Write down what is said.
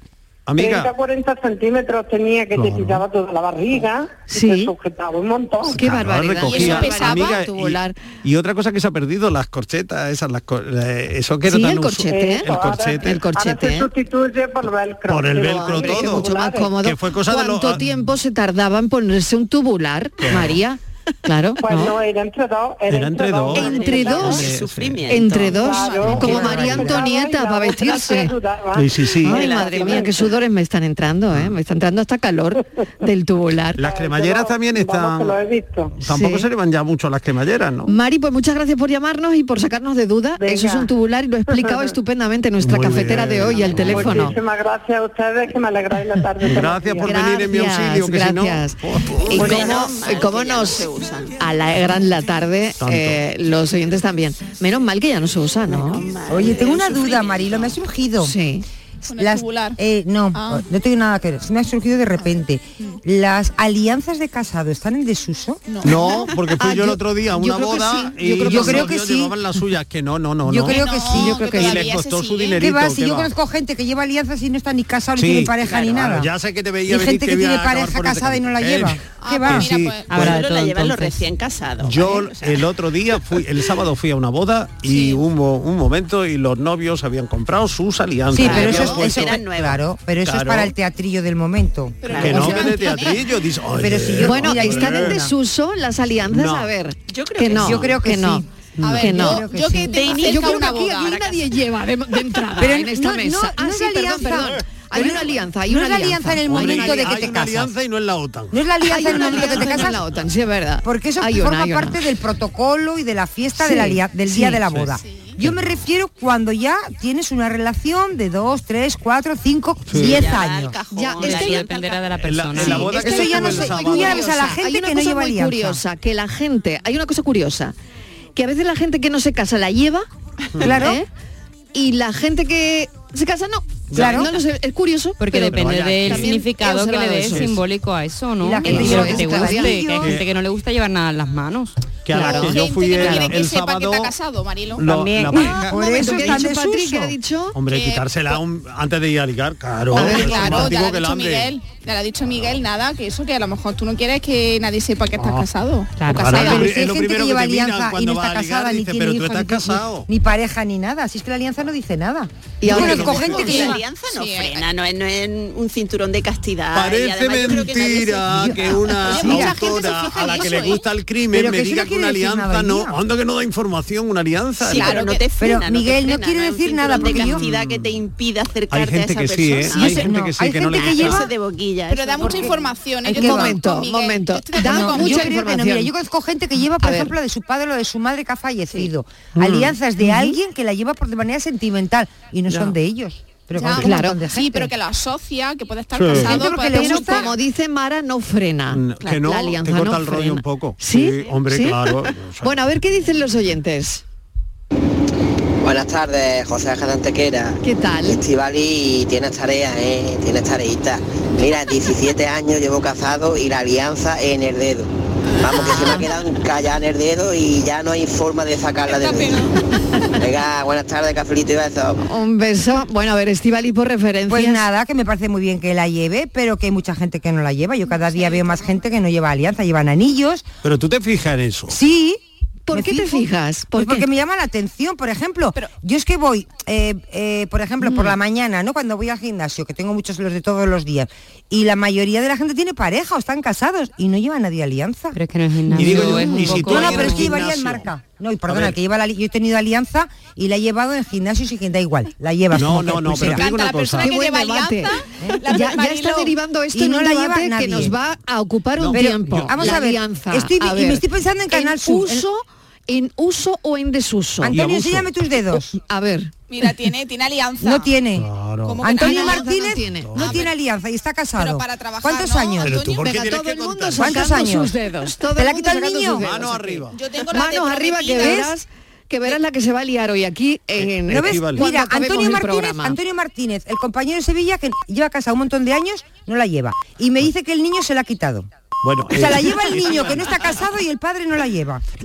Amiga, 30, 40 centímetros tenía que Claro. te pillaba toda la barriga y te sujetaba un Oh, montón. Qué Pues Claro, barbaridad. recogía, amiga, y- tubular. y otra cosa que se ha perdido, las corchetas, esas, las, cor- eh, eso que era Sí, tan el usu- corchete. ¿eh? ¿eh? el corchete. El corchete. Eh, Se sustituye por velcro. Por el Pero velcro antes, todo. mucho más cómodo. Que fue cosa de los- ¿Cuánto tiempo se tardaba en ponerse un tubular, María? Claro. Pues ¿no? no, era entre dos. Era, Era entre dos. Entre dos. Qué sufrimiento. Entre dos. como qué María barbaridad. Antonieta para vestirse. Sí, sí, sí. Ay, madre mía, qué sudores me están entrando, ¿eh? Me está entrando hasta calor del tubular. Las cremalleras también están... Tampoco Sí. se le van ya mucho a las cremalleras, ¿no? Mari, pues muchas gracias por llamarnos y por sacarnos de duda. Eso es un tubular y lo ha explicado estupendamente nuestra Muy cafetera de hoy al teléfono. Muchísimas gracias a ustedes que me alegráis la tarde. Gracias por venir en mi auxilio, que si no- gracias. Y Bueno, cómo, menos y cómo nos alegran la tarde Tanto. eh, los oyentes también. Menos mal que ya no se usa, ¿no? Oye, tengo una duda, Marilo, me ha surgido. Sí. Las, eh, no, Ah. no tengo nada que ver. Se me ha surgido de repente. ¿Las alianzas de casado están en desuso? No, porque fui yo el otro día a Ah, yo una creo que boda sí, y yo creo que los sí. novios llevaban las suyas, que no, no, no. Yo no. creo que sí, yo creo que Y sí. les costó su dinerito. ¿Qué va? Si ¿qué yo va? conozco gente que lleva alianzas y no están ni casados Sí, ni tienen pareja ni claro, nada. ya sé que te veía y venir gente que que tiene iba a acabar pareja por este casada y no la camino. lleva. Eh, ¿Qué ah, va? pues mira, pues, Habrá Solo la todo, llevan los entonces. recién casados. Yo el otro día fui, el sábado fui a una boda y hubo un momento y los novios habían comprado sus alianzas. Sí, pero habían eso es, puesto- eso- claro, pero eso es Claro. para el teatrillo del momento. Que no, que de teatrillo, dices, Pero oye, si yo- Bueno, Mira, yo ¿están creo en que no. desuso las alianzas? No. A ver, Yo creo que que no. sí. Yo creo que no. Mm. sí. A ver, que yo- no. yo que De tengo cerca inicio, yo creo que una aquí, boda aquí ahora nadie lleva de, de entrada Pero en esta no- mesa. no- ah, no es sí, perdón, alianza. perdón. Hay Pero una no- alianza, hay no una es alianza en el Hay una momento de que ali- te hay una casas. alianza y no es la OTAN. No es la Hay alianza en una el momento que te alianza y no casas. es la OTAN, sí, es verdad. Porque eso Hay una, forma hay una. parte del protocolo y de la fiesta Sí, de la lia- del día sí, de la sí. boda. Yo me refiero cuando ya tienes una relación de dos, tres, cuatro, cinco, Sí. diez Ya, años. Ya, estoy- dependerá de la En la- persona. en la boda que eso se ya no hizo el sé, sábado. tú ya ves a la O sea, hay gente una que no cosa lleva muy alianza. curiosa, que la gente, hay una cosa curiosa, que a veces la gente que no se casa la lleva, Claro. ¿eh? Y la gente que se casa no. Claro. No lo sé, es curioso. Porque pero depende vaya, del también significado he que le observado dé eso. simbólico a eso, ¿no? Y la Que gente es lleva lo que te sus guste, que hay anillos. Ah. gente que no le gusta llevar nada en las manos. Que a la Claro. que yo fui que no el- quiere el que sepa que sábado, está casado, Marilo. lo- la pareja- Por eso que ha dicho Patrick, que ha dicho... Hombre, quitársela un- antes de ir a ligar, claro. A ver, es claro, más te antiguo ha que el dicho hambre. Miguel, te lo ha dicho Miguel, nada, que eso que a lo mejor tú no quieres que nadie sepa que Ah, estás casado. Claro, Casada. es lo Pero pri- si hay es gente lo que primero que lleva te miran alianza y cuando no vas está a ligar, casada, ni dice, tiene pero tú hijos, estás ni- ni- casado. ni pareja, ni nada. Si es que la alianza no dice nada. Y Yo ahora conozco que- gente que la lleva- alianza no frena, no es, no es un cinturón de castidad. y Parece además yo creo que nadie se mentira fija. que una Oye, mucha gente se autora fija a en la que eso, le ¿eh? gusta el crimen Pero me que eso diga no que una alianza, no, anda que no da información, una alianza. Sí, pero no te frena, no te frena, no es un cinturón de yo- castidad que te impide acercarte Hay gente a que esa sí, ¿eh? persona. Hay gente que sí, que no le gusta. eso de boquilla. Pero eso da es mucha porque- información. ¿eh? ¿En Yo qué estoy con- momento? con Miguel. Momento. Estoy de Da acuerdo con con mucha Miguel. Yo creo que no, mira, yo conozco gente que lleva, por A ver. ejemplo, la de su padre o de su madre que ha fallecido. Mm. Alianzas de Ujú. alguien que la lleva por de manera sentimental y no, Ya. son de ellos. Pero Ya, conozco un claro. montón de Sí, gente. pero que la asocia, que puede estar Sí. casado, Gente porque puede le tener Pero un tema. como dice Mara, no frena. Mm, La- que no, la te alianza corta no el rollo frena. un poco. ¿Sí? Sí, hombre, ¿Sí? claro. Bueno, a ver qué dicen los oyentes. Buenas tardes, José Ángel de Antequera. ¿Qué tal? Estivali, tienes tareas, ¿eh? Tienes tareitas. Mira, 17 años llevo casado y la alianza en el dedo. Vamos, que se me ha quedado callada en el dedo y ya no hay forma de sacarla del dedo. Venga, buenas tardes, cafelito y besos. Un beso. Bueno, a ver, Estivali por referencia. Pues nada, que me parece muy bien que la lleve, pero que hay mucha gente que no la lleva. Yo cada día veo más gente que no lleva alianza, llevan anillos. Pero tú te fijas en eso. Sí. ¿Por qué te fijas? Pues porque me llama la atención, por ejemplo. yo es que voy, eh, eh, por ejemplo, por la mañana, ¿no? Cuando voy al gimnasio, que tengo muchos los de todos los días, y la mayoría de la gente tiene pareja o están casados y no lleva a nadie alianza. Pero es que no es gimnasio, digo yo, es un y si poco- tú No, no, vas pero es al que llevaría en gimnasio- marca. No, y A perdona, ver. que lleva la, li- yo he tenido alianza y la he llevado en gimnasio y que da igual, la llevas. No, como que no, no, pulsera. pero te digo una Canta la cosa. persona Qué buen debate. Ya, ya está derivando esto Y en no un la lleva debate que nadie. nos va a ocupar un Pero, tiempo. yo- Vamos La a ver, alianza. estoy- A y me ver. estoy pensando en Canal Sur, en- Uso, en uso o en desuso. Antonio, Y abuso. enséñame tus dedos. A ver. Mira, tiene, tiene alianza. No tiene. ¿Cómo que Antonio no? No Martínez no tiene. tiene, Ah, pero- alianza y está casado. Pero para trabajar, ¿Cuántos ¿no, años? Pero tú, ¿por qué Venga, tienes todo que el mundo contar? sacando ¿Cuántos años? sus dedos. Todo ¿Te el la mundo quita el sacando sus niño? dedos Mano aquí. arriba. Yo tengo la Manos de arriba que prometida. verás, que verás la que se va a liar hoy aquí Eh, en ¿No ves? cuando Mira, acabemos Antonio el Martínez, programa. Antonio Martínez, el compañero de Sevilla que lleva casado un montón de años, no la lleva. Y me dice que el niño se la ha quitado. Bueno, O sea, la lleva el niño que no está casado y el padre no la lleva.